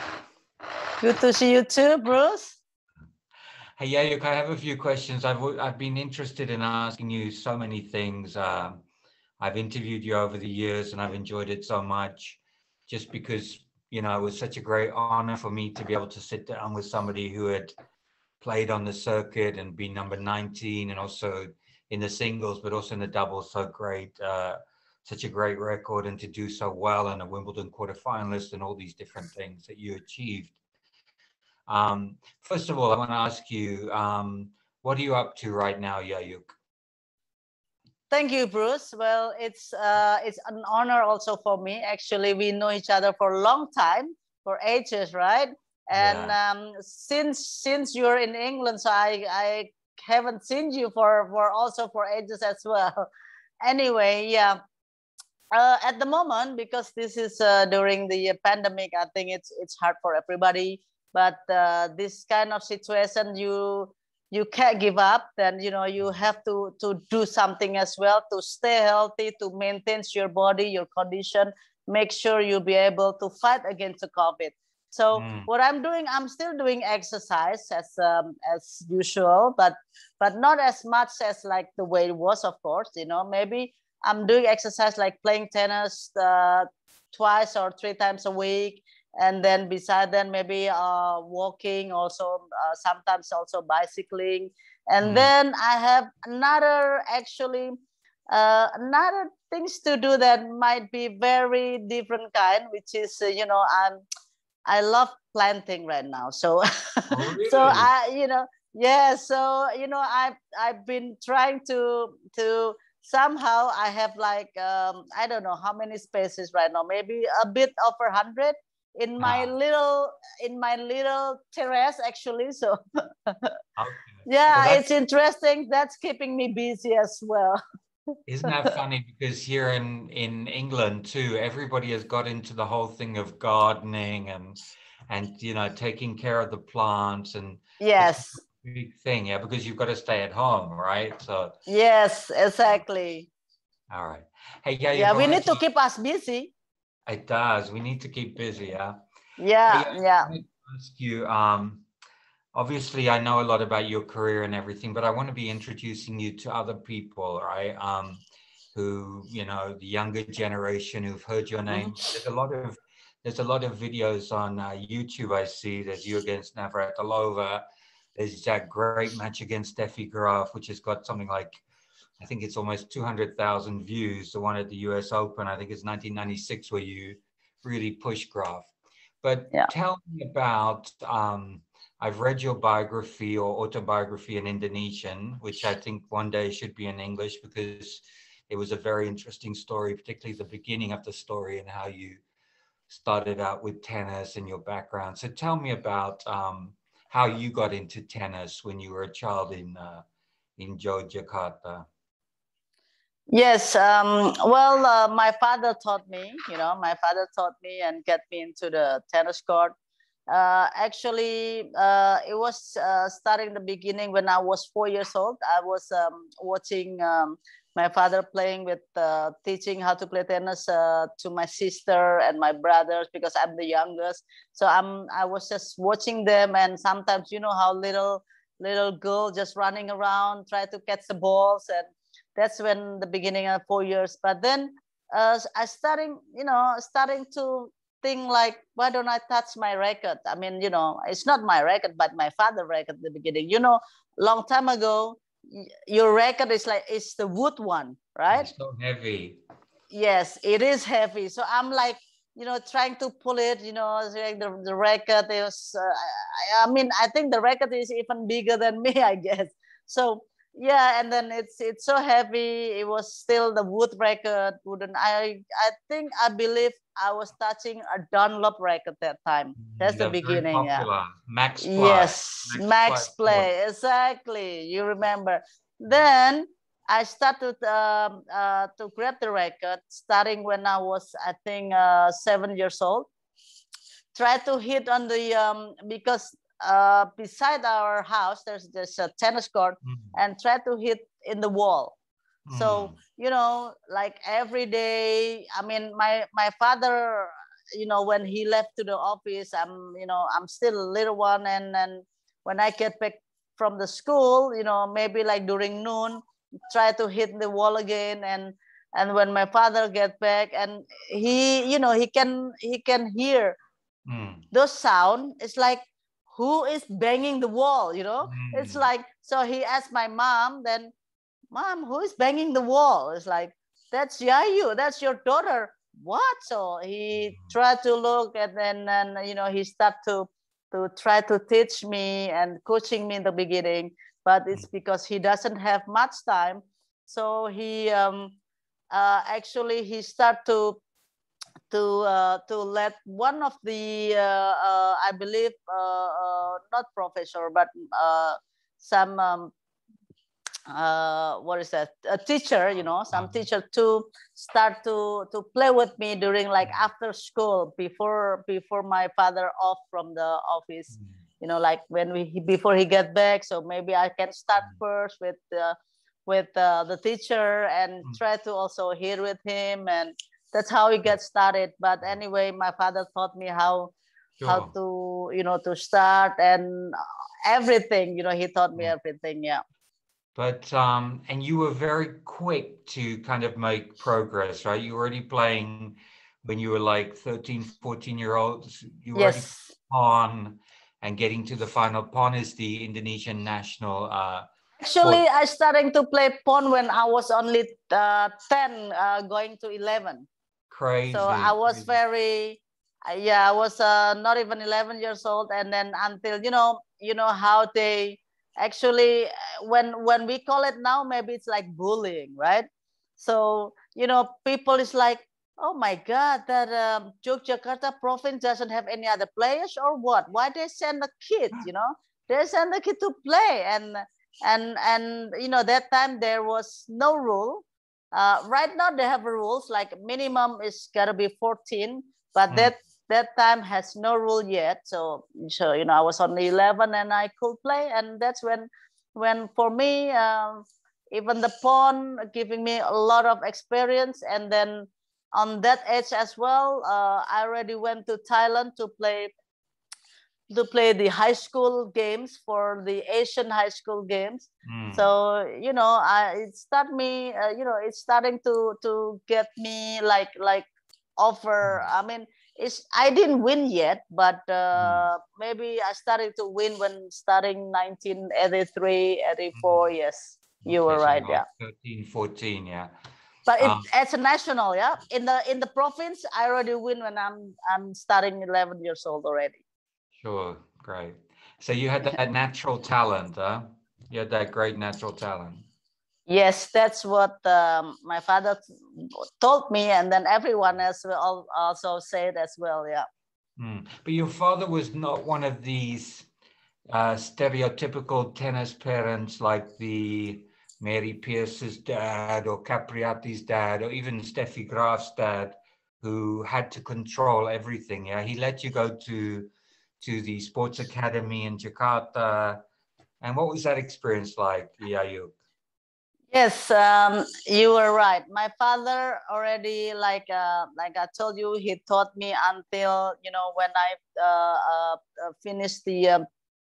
Good to see you too, Bruce. Hey, Yayuk, I have a few questions. I've I've been interested in asking you so many things. Um, I've interviewed you over the years, and I've enjoyed it so much, just because you know it was such a great honor for me to be able to sit down with somebody who had played on the circuit and been number 19, and also in the singles, but also in the doubles. So great. Uh, such a great record and to do so well and a Wimbledon quarterfinalist and all these different things that you achieved. Um, first of all, I want to ask you, um, what are you up to right now, Yayuk? Thank you, Bruce. Well, it's uh, it's an honor also for me. Actually, we know each other for a long time, for ages, right? And yeah. um, since since you're in England, so I I haven't seen you for for also for ages as well. Anyway, yeah, uh, at the moment because this is uh, during the pandemic i think it's it's hard for everybody. But uh, this kind of situation you you can't give up. Then you know you have to to do something as well to stay healthy to maintain your body your condition make sure you'll be able to fight against the covid. So mm. what i'm doing i'm still doing exercise as um, as usual but but not as much as like the way it was of course you know. Maybe I'm doing exercise like playing tennis uh, twice or three times a week. And then beside that, maybe uh, walking, also uh, sometimes also bicycling. And mm. then I have another actually uh, another things to do that might be very different kind, which is uh, you know I'm I love planting right now. So oh, really? so I you know yeah so you know I've I've been trying to to somehow I have like um, I don't know how many spaces right now, maybe a bit over hundred in my little in my little terrace actually. So yeah, well, it's interesting. That's keeping me busy as well. Isn't that funny? Because here in in England too, everybody has got into the whole thing of gardening and and you know taking care of the plants and yes big thing, yeah, because you've got to stay at home, right? So yes, exactly. All right. Hey, yeah, yeah, we need to keep us busy. It does. We need to keep busy, yeah. Yeah, hey, yeah. ask you, um, obviously, I know a lot about your career and everything, but I want to be introducing you to other people, right? Um, who you know, the younger generation who've heard your name. Mm-hmm. There's a lot of there's a lot of videos on uh, YouTube I see. There's you against Navratilova there's that great match against Steffi Graf, which has got something like, I think it's almost 200,000 views. The one at the US Open, I think it's 1996, where you really push Graf. But yeah. tell me about, um, I've read your biography or autobiography in Indonesian, which I think one day should be in English because it was a very interesting story, particularly the beginning of the story and how you started out with tennis and your background. So tell me about um, how you got into tennis when you were a child in uh, in Yogyakarta. Yes, um, well, uh, my father taught me. You know, my father taught me and get me into the tennis court. Uh, actually, uh, it was uh, starting the beginning when I was four years old. I was um, watching um, my father playing with uh, teaching how to play tennis uh, to my sister and my brothers because I'm the youngest. So I'm I was just watching them, and sometimes you know how little little girl just running around try to catch the balls, and that's when the beginning of four years. But then uh, I starting you know starting to think like why don't I touch my record? I mean you know it's not my record but my father record at the beginning. You know long time ago your record is like it's the wood one, right? It's so heavy. Yes, it is heavy. So I'm like, you know, trying to pull it. You know, the the record is. Uh, I, I mean, I think the record is even bigger than me. I guess. So yeah and then it's it's so heavy it was still the wood record wooden i i think i believe i was touching a dunlop record that time that's the beginning yeah Maxply. yes max, Maxply, play. exactly you remember then i started um, uh, to grab the record starting when i was i think uh, seven years old try to hit on the um, because uh, beside our house, there's there's a tennis court, mm-hmm. and try to hit in the wall. So, Mm. you know, like every day, I mean, my my father, you know, when he left to the office, I'm, you know, I'm still a little one. And then when I get back from the school, you know, maybe like during noon, try to hit the wall again. And and when my father get back and he, you know, he can he can hear Mm. those sound. It's like who is banging the wall, you know? It's Mm. like so he asked my mom, then mom, who is banging the wall? It's like, that's Yayuk, that's your daughter. What? So he tried to look and then and you know he started to to try to teach me and coaching me in the beginning, but it's because he doesn't have much time. So he um uh, actually he start to to uh, to let one of the uh, uh, I believe uh, uh, not professor but uh, some um, uh, what is that? A teacher you know some Uh-huh. teacher to start to to play with me during like after school before before my father off from the office Mm. you know like when we before he get back. So maybe i can start first with the with uh, the teacher and try to also hear with him and that's how we get started. But anyway my father taught me how how to you know to start and everything you know he taught me everything yeah But um, and you were very quick to kind of make progress, right? You were already playing when you were like 13, 14 year olds. You were yes on and getting to the final. PON is the Indonesian national. Uh, actually i starting to play PON when i was only uh, 10 uh, going to 11 crazy. so i was very uh, yeah i was uh, not even 11 years old and then until you know you know how they actually when when we call it now maybe it's like bullying right? So you know people is like oh my god that um, Yogyakarta province doesn't have any other players or what? Why they send the kid you know? They send the kid to play. And and and you know that time there was no rule. Uh, right now they have rules like minimum is gotta be 14 but Mm. that that time has no rule yet. So so you know i was only 11 and i could play. And that's when when for me um, even the PON giving me a lot of experience. And then on that age as well uh, i already went to thailand to play to play the high school games for the asian high school games. Mm. so you know i it start me uh, you know it's starting to to get me like like offer i mean it's i didn't win yet but uh, maybe i started to win when starting 1983 84 yes you were right yeah like 13, 14, yeah. but it, Um, as a national yeah in the in the province i already win when i'm i'm starting 11 years old already Sure, great. So you had that natural talent, huh? You had that great natural talent. Yes, that's what um, my father told me, and then everyone else will also say it as well. Yeah. Mm. But your father was not one of these uh, stereotypical tennis parents like the Mary Pierce's dad or Capriati's dad or even Steffi Graf's dad who had to control everything. Yeah, he let you go to to the sports academy in Jakarta. And what was that experience like, Yayuk? Yes, um, you were right. My father already, like uh, like I told you, he taught me until you know when I uh, uh, uh, finished the um,